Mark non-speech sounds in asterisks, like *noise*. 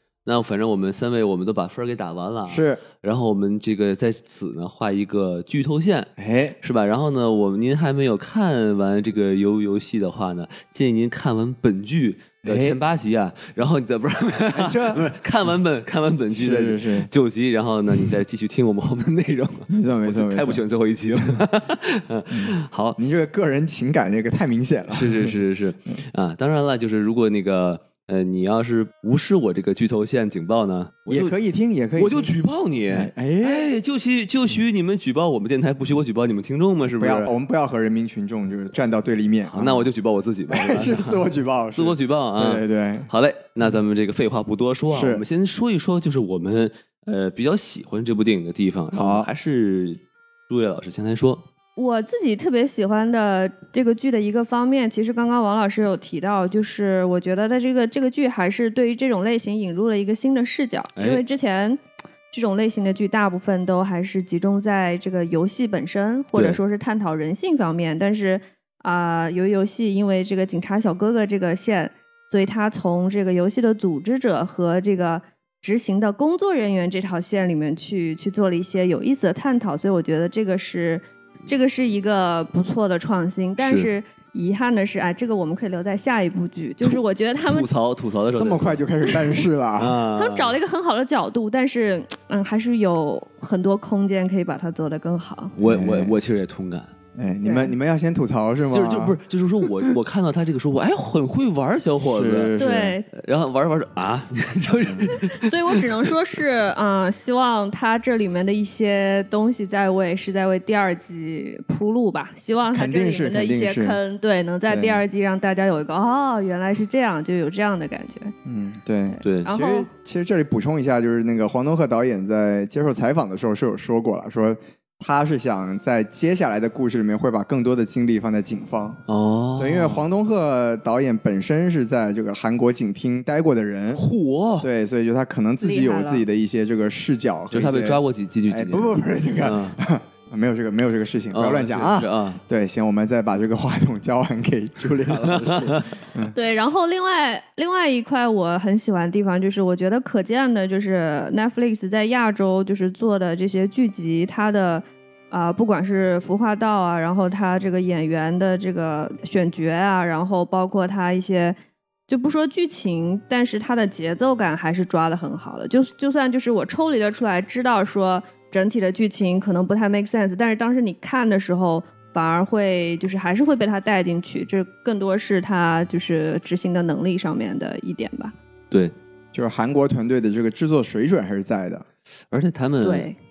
那反正我们三位我们都把分儿给打完了，。啊是然后我们这个在此呢画一个剧透线，哎，是吧？然后呢，我们您还没有看完这个游游戏的话呢，建议您看完本剧的哎前八集啊，然后你再不是、这 *laughs* 不是看完本看完本剧是的是是，九集，然后呢，你再继续听我们后面内容。没错没我错就没太不喜错，欢最后一集了。 *laughs* 嗯，好，您这个个人情感这个太明显了， *laughs* 是是是是是嗯啊，当然了，就是如果那个呃，你要是无视我这个剧透线警报呢，我也就可以听，也可以听，我就举报你。哎哎，哎，就许就许你们举报我们电台，不许我举报你们听众吗？是不是？要我们不要和人民群众就是站到对立面啊好，那我就举报我自己吧，是吧 *laughs* 是自我举报， *laughs* 自我举举报啊。对对对，好嘞，那咱们这个废话不多说啊，是我们先说一说，就是我们呃比较喜欢这部电影的地方。然后好还是朱越老师先来说。我自己特别喜欢的这个剧的一个方面，其实刚刚王老师有提到，就是我觉得在这个这个剧还是对于这种类型引入了一个新的视角，哎因为之前这种类型的剧大部分都还是集中在这个游戏本身，或者说是探讨人性方面，但是啊、由于游戏因为这个警察小哥哥这个线，所以他从这个游戏的组织者和这个执行的工作人员这条线里面去去做了一些有意思的探讨，所以我觉得这个是这个是一个不错的创新，但是遗憾的是，哎，这个我们可以留在下一部剧，就是我觉得他们吐槽吐槽的时候这再么说快就开始但是了啊。啊，他们找了一个很好的角度，但是嗯，还是有很多空间可以把它做得更好。我我我其实也同感，哎，你对们你们要先吐槽是吗？嗯就是就不是就是说我我看到他这个时候，我哎很会玩儿小伙是嗯子，对， *laughs* 然后玩着玩着啊， *laughs* 就是所以我只能说是，嗯、希望它这里面的一些东西在为是在为第二季铺路吧。希望它这里面的一些肯定是肯定坑，对，能在对第二季让大家有一个哦，原来是这样，就有这样的感觉。嗯，对。对然其后实，其实这里补充一下，就是那个黄东赫导演在接受采访的时候是有说过了，说他是想在接下来的故事里面会把更多的精力放在警方。哦，对，因为黄东赫导演本身是在这个韩国警厅待过的人，火，对，所以就他可能自己厉害有了自己的一些这个视角和一些。就是他被抓过几进去几哎，年，不不不是这个，嗯， *laughs* 没有这个没有这个事情，不要乱讲嗯啊是。是啊，对，行，我们再把这个话筒交还给朱莉亚老 *laughs* 师。对，然后另外另外一块我很喜欢的地方就是，我觉得可见的就是 Netflix 在亚洲就是做的这些剧集，它的啊、不管是服化道啊，然后它这个演员的这个选角啊，然后包括它一些就不说剧情，但是它的节奏感还是抓的很好的。就就算就是我抽离了出来，知道说整体的剧情可能不太 make sense，但是当时你看的时候，反而会就是还是会被它带进去。这更多是它就是执行的能力上面的一点吧。对，就是韩国团队的这个制作水准还是在的。而且他们对，